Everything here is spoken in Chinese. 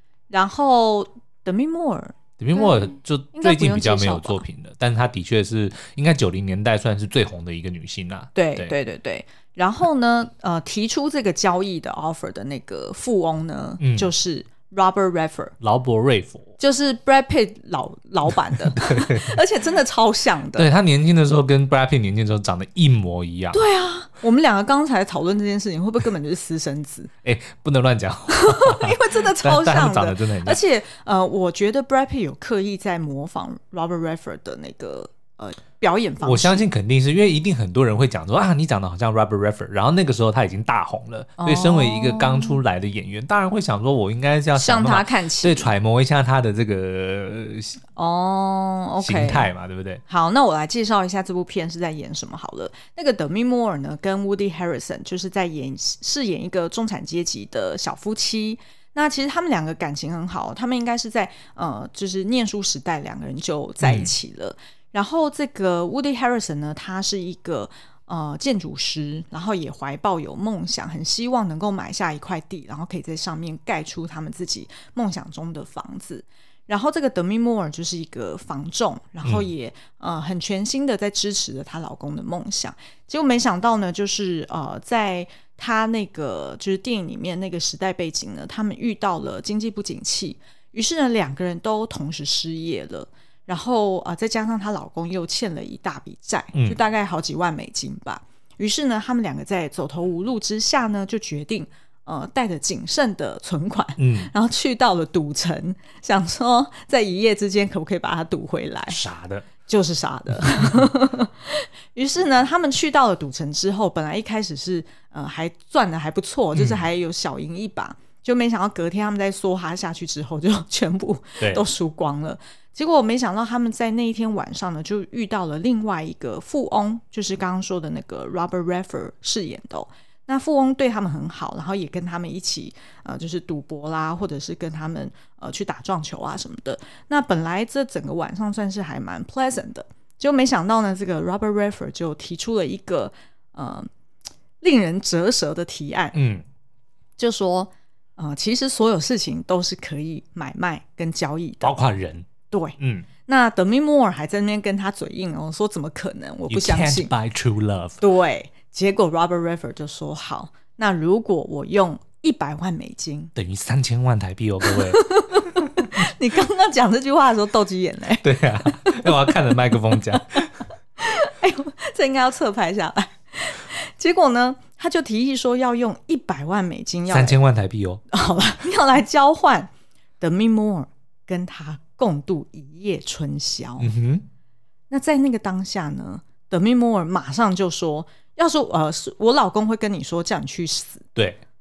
然后 Demi Moore 迪米莫尔就应该最不近用比较介没绍有吧作品了，但她的确是应该九零年代算是最红的一个女星啦。对对对对对，然后呢，呃，提出这个交易的 offer 的那个富翁呢，嗯就是 Robert Redford，劳勃瑞佛，就是 Brad Pitt 老老板 的，而且真的超像的。对她年轻的时候跟 Brad Pitt 年轻的时候长得一模一样。对啊，我们两个刚才讨论这件事情，会不会根本就是私生子？哎、不能乱讲， 因为真的超但但他像们长的得。真的很而像。且，呃，我觉得 Brad Pitt 有刻意在模仿 Robert Redford 的那个呃表演方式。我相信肯定是因为一定很多人会讲说啊，你长得好像 Robert Redford，然后那个时候他已经大红了，哦所以身为一个刚出来的演员，当然会想说，我应该是要想向办法他看齐。对揣摩一下他的这个呃形哦，OK，形态嘛，对不对？好，那我来介绍一下这部片是在演什么好了。那个德米莫尔呢，跟 Woody Harrison 就是在演饰演一个中产阶级的小夫妻。那其实他们两个感情很好，他们应该是在呃，就是念书时代两个人就在一起了。然后这个 Woody Harrison 呢，他是一个呃建筑师，然后也怀抱有梦想，很希望能够买下一块地，然后可以在上面盖出他们自己梦想中的房子。然后这个德米莫尔就是一个房仲，然后也、呃很全心的在支持着她老公的梦想。结果没想到呢，就是呃在她那个就是电影里面那个时代背景呢，他们遇到了经济不景气，于是呢两个人都同时失业了。然后啊、呃再加上她老公又欠了一大笔债，嗯就大概好几万美金吧。于是呢，他们两个在走投无路之下呢，就决定呃带着仅剩的存款，嗯，然后去到了赌城，想说在一夜之间可不可以把它赌回来？傻的，就是傻的。 于是呢，他们去到了赌城之后，本来一开始是呃还赚的还不错，就是还有小赢一把，就没想到隔天他们在梭哈下去之后，就全部 对都输光了。结果没想到他们在那一天晚上呢，就遇到了另外一个富翁，就是刚刚说的那个 Robert Redford 饰演的哦、那富翁对他们很好，然后也跟他们一起呃，就是赌博啦，或者是跟他们呃去打撞球啊什么的。那本来这整个晚上算是还蛮 pleasant 的，就没想到呢，这个 Robert Redford 就提出了一个呃令人折舌的提案，嗯，就说呃，其实所有事情都是可以买卖跟交易的。包括人，对，嗯，那德米莫尔还在那边跟他嘴硬哦，说怎么可能？我 you 不相 can't 信。 buy true love，对，结果 Robert Redford 就说好，那如果我用一百万美金， 等于三千万台币哦，各位。 你刚刚讲这句话的时候斗鸡眼嘞、对啊，因为我要看着麦克风讲， 哎这应该要侧拍下来。 结果呢，他就提议说要用一百万美金 要来三千万台币哦，好了， 要来交换 Demi Moore 跟他共度一夜春宵。嗯哼，那在那个当下呢，Demi Moore 马上就说：“要是呃，是我老公会跟你说叫你去死。对。”